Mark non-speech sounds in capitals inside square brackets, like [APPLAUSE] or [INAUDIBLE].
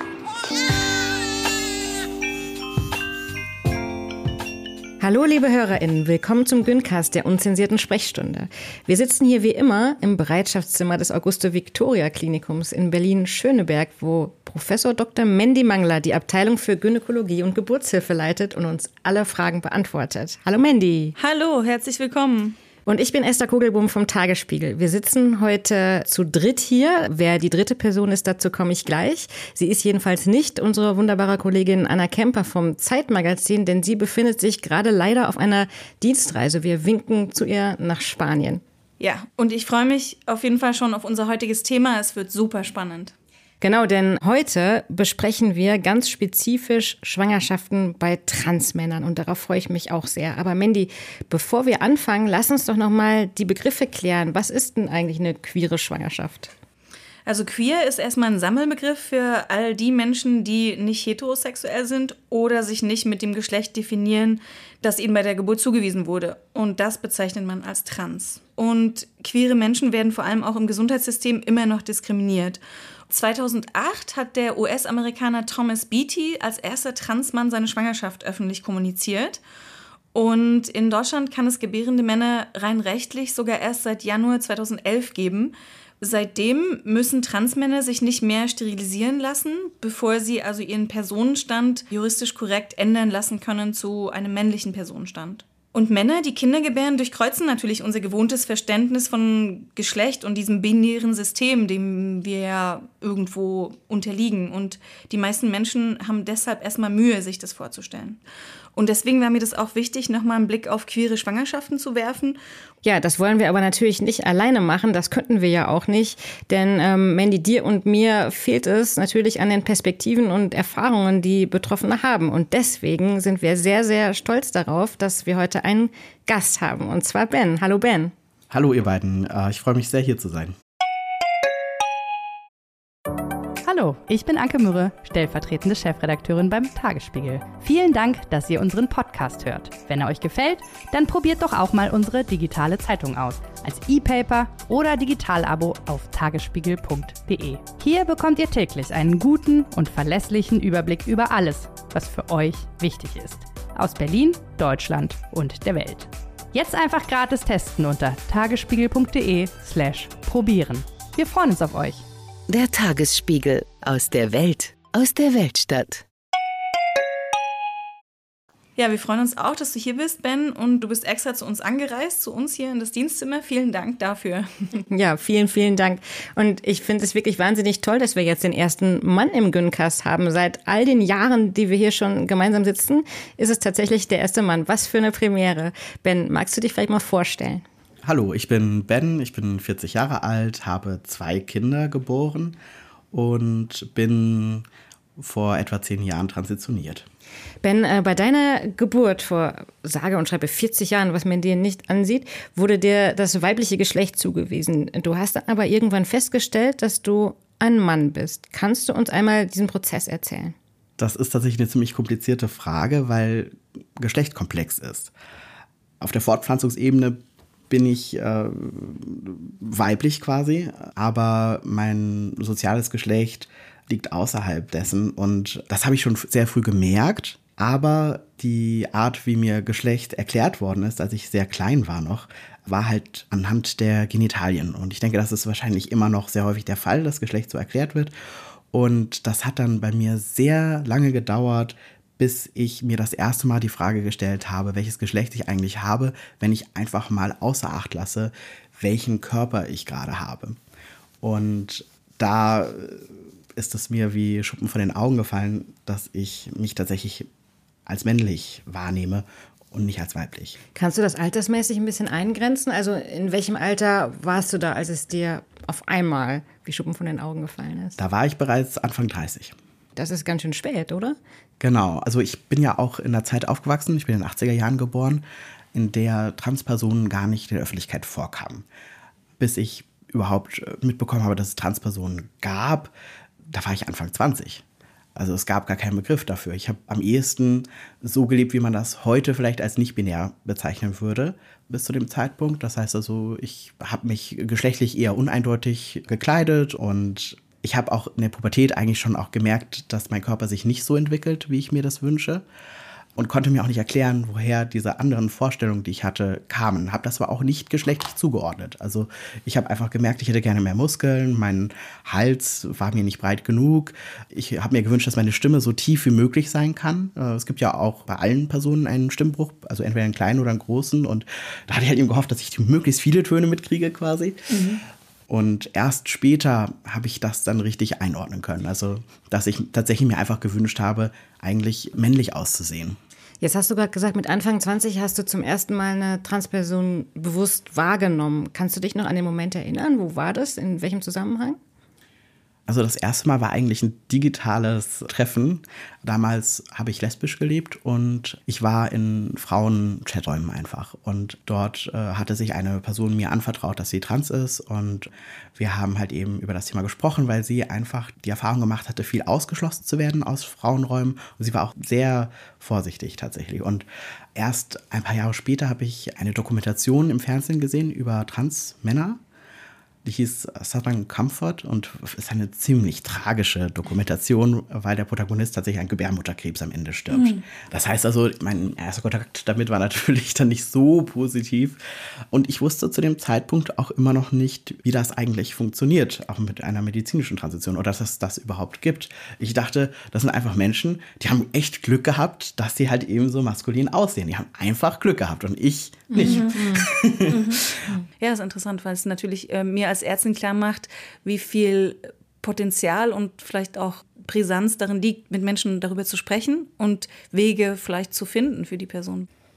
Hallo liebe HörerInnen, willkommen zum Güncast der unzensierten Sprechstunde. Wir sitzen hier wie immer im Bereitschaftszimmer des Auguste-Victoria-Klinikums in Berlin-Schöneberg, wo Professor Dr. Mandy Mangler die Abteilung für Gynäkologie und Geburtshilfe leitet und uns alle Fragen beantwortet. Hallo Mandy. Hallo, herzlich willkommen. Und ich bin Esther Kugelbohm vom Tagesspiegel. Wir sitzen heute zu dritt hier. Wer die dritte Person ist, dazu komme ich gleich. Sie ist jedenfalls nicht unsere wunderbare Kollegin Anna Kemper vom Zeitmagazin, denn sie befindet sich gerade leider auf einer Dienstreise. Wir winken zu ihr nach Spanien. Ja, und ich freue mich auf jeden Fall schon auf unser heutiges Thema. Es wird super spannend. Genau, denn heute besprechen wir ganz spezifisch Schwangerschaften bei Transmännern und darauf freue ich mich auch sehr. Aber Mandy, bevor wir anfangen, lass uns doch noch mal die Begriffe klären. Was ist denn eigentlich eine queere Schwangerschaft? Also queer ist erstmal ein Sammelbegriff für all die Menschen, die nicht heterosexuell sind oder sich nicht mit dem Geschlecht definieren, das ihnen bei der Geburt zugewiesen wurde. Und das bezeichnet man als trans. Und queere Menschen werden vor allem auch im Gesundheitssystem immer noch diskriminiert. 2008 hat der US-Amerikaner Thomas Beatty als erster Transmann seine Schwangerschaft öffentlich kommuniziert. Und in Deutschland kann es gebärende Männer rein rechtlich sogar erst seit Januar 2011 geben. Seitdem müssen Transmänner sich nicht mehr sterilisieren lassen, bevor sie also ihren Personenstand juristisch korrekt ändern lassen können zu einem männlichen Personenstand. Und Männer, die Kinder gebären, durchkreuzen natürlich unser gewohntes Verständnis von Geschlecht und diesem binären System, dem wir ja irgendwo unterliegen. Und die meisten Menschen haben deshalb erstmal Mühe, sich das vorzustellen. Und deswegen war mir das auch wichtig, nochmal einen Blick auf queere Schwangerschaften zu werfen. Ja, das wollen wir aber natürlich nicht alleine machen. Das könnten wir ja auch nicht. Denn ähm, Mandy, dir und mir fehlt es natürlich an den Perspektiven und Erfahrungen, die Betroffene haben. Und deswegen sind wir sehr, sehr stolz darauf, dass wir heute einen Gast haben. Und zwar Ben. Hallo Ben. Hallo ihr beiden. Äh, ich freue mich sehr, hier zu sein. Hallo, ich bin Anke Mürre, stellvertretende Chefredakteurin beim Tagesspiegel. Vielen Dank, dass ihr unseren Podcast hört. Wenn er euch gefällt, dann probiert doch auch mal unsere digitale Zeitung aus. Als E-Paper oder Digitalabo auf tagesspiegel.de. Hier bekommt ihr täglich einen guten und verlässlichen Überblick über alles, was für euch wichtig ist. Aus Berlin, Deutschland und der Welt. Jetzt einfach gratis testen unter tagesspiegel.de/slash probieren. Wir freuen uns auf euch. Der Tagesspiegel aus der Welt, aus der Weltstadt. Ja, wir freuen uns auch, dass du hier bist, Ben, und du bist extra zu uns angereist, zu uns hier in das Dienstzimmer. Vielen Dank dafür. [LAUGHS] Ja, vielen, vielen Dank. Und ich finde es wirklich wahnsinnig toll, dass wir jetzt den ersten Mann im Güncast haben. Seit all den Jahren, die wir hier schon gemeinsam sitzen, ist es tatsächlich der erste Mann. Was für eine Premiere. Ben, magst du dich vielleicht mal vorstellen? Hallo, ich bin Ben, ich bin 40 Jahre alt, habe zwei Kinder geboren und bin vor etwa zehn Jahren transitioniert. Ben, äh, bei deiner Geburt vor sage und schreibe 40 Jahren, was man dir nicht ansieht, wurde dir das weibliche Geschlecht zugewiesen. Du hast dann aber irgendwann festgestellt, dass du ein Mann bist. Kannst du uns einmal diesen Prozess erzählen? Das ist tatsächlich eine ziemlich komplizierte Frage, weil Geschlecht komplex ist. Auf der Fortpflanzungsebene bin ich äh, weiblich quasi, aber mein soziales Geschlecht liegt außerhalb dessen und das habe ich schon sehr früh gemerkt. Aber die Art, wie mir Geschlecht erklärt worden ist, als ich sehr klein war noch, war halt anhand der Genitalien. Und ich denke, das ist wahrscheinlich immer noch sehr häufig der Fall, dass Geschlecht so erklärt wird. Und das hat dann bei mir sehr lange gedauert, bis ich mir das erste Mal die Frage gestellt habe, welches Geschlecht ich eigentlich habe, wenn ich einfach mal außer Acht lasse, welchen Körper ich gerade habe. Und da ist es mir wie Schuppen von den Augen gefallen, dass ich mich tatsächlich als männlich wahrnehme und nicht als weiblich. Kannst du das altersmäßig ein bisschen eingrenzen? Also in welchem Alter warst du da, als es dir auf einmal wie Schuppen von den Augen gefallen ist? Da war ich bereits Anfang 30. Das ist ganz schön spät, oder? Genau, also ich bin ja auch in der Zeit aufgewachsen, ich bin in den 80er Jahren geboren, in der Transpersonen gar nicht in der Öffentlichkeit vorkamen. Bis ich überhaupt äh, mitbekommen habe, dass es Transpersonen gab, da war ich Anfang 20. Also es gab gar keinen Begriff dafür. Ich habe am ehesten so gelebt, wie man das heute vielleicht als nicht binär bezeichnen würde, bis zu dem Zeitpunkt. Das heißt also, ich habe mich geschlechtlich eher uneindeutig gekleidet und ich habe auch in der Pubertät eigentlich schon auch gemerkt, dass mein Körper sich nicht so entwickelt, wie ich mir das wünsche und konnte mir auch nicht erklären, woher diese anderen Vorstellungen, die ich hatte, kamen. Habe das aber auch nicht geschlechtlich zugeordnet. Also ich habe einfach gemerkt, ich hätte gerne mehr Muskeln, mein Hals war mir nicht breit genug. Ich habe mir gewünscht, dass meine Stimme so tief wie möglich sein kann. Äh, es gibt ja auch bei allen Personen einen Stimmbruch, also entweder einen kleinen oder einen großen. Und da hatte ich halt eben gehofft, dass ich möglichst viele Töne mitkriege quasi. Mhm. Und erst später habe ich das dann richtig einordnen können. Also, dass ich tatsächlich mir einfach gewünscht habe, eigentlich männlich auszusehen. Jetzt hast du gerade gesagt, mit Anfang 20 hast du zum ersten Mal eine Transperson bewusst wahrgenommen. Kannst du dich noch an den Moment erinnern? Wo war das? In welchem Zusammenhang? Also das erste Mal war eigentlich ein digitales Treffen. Damals habe ich lesbisch gelebt und ich war in Frauen-Chaträumen einfach. Und dort äh, hatte sich eine Person mir anvertraut, dass sie trans ist. Und wir haben halt eben über das Thema gesprochen, weil sie einfach die Erfahrung gemacht hatte, viel ausgeschlossen zu werden aus Frauenräumen. Und sie war auch sehr vorsichtig tatsächlich. Und erst ein paar Jahre später habe ich eine Dokumentation im Fernsehen gesehen über Trans-Männer die hieß Southern Comfort und ist eine ziemlich tragische Dokumentation, weil der Protagonist tatsächlich an Gebärmutterkrebs am Ende stirbt. Mhm. Das heißt also, mein erster Kontakt damit war natürlich dann nicht so positiv. Und ich wusste zu dem Zeitpunkt auch immer noch nicht, wie das eigentlich funktioniert, auch mit einer medizinischen Transition oder dass es das überhaupt gibt. Ich dachte, das sind einfach Menschen, die haben echt Glück gehabt, dass sie halt eben so maskulin aussehen. Die haben einfach Glück gehabt und ich nicht. Mhm. Mhm. [LAUGHS] ja, ist interessant, weil es natürlich äh, mir als als Ärztin klar macht, wie viel Potenzial und vielleicht auch Brisanz darin liegt, mit Menschen darüber zu sprechen und Wege vielleicht zu finden für die Person.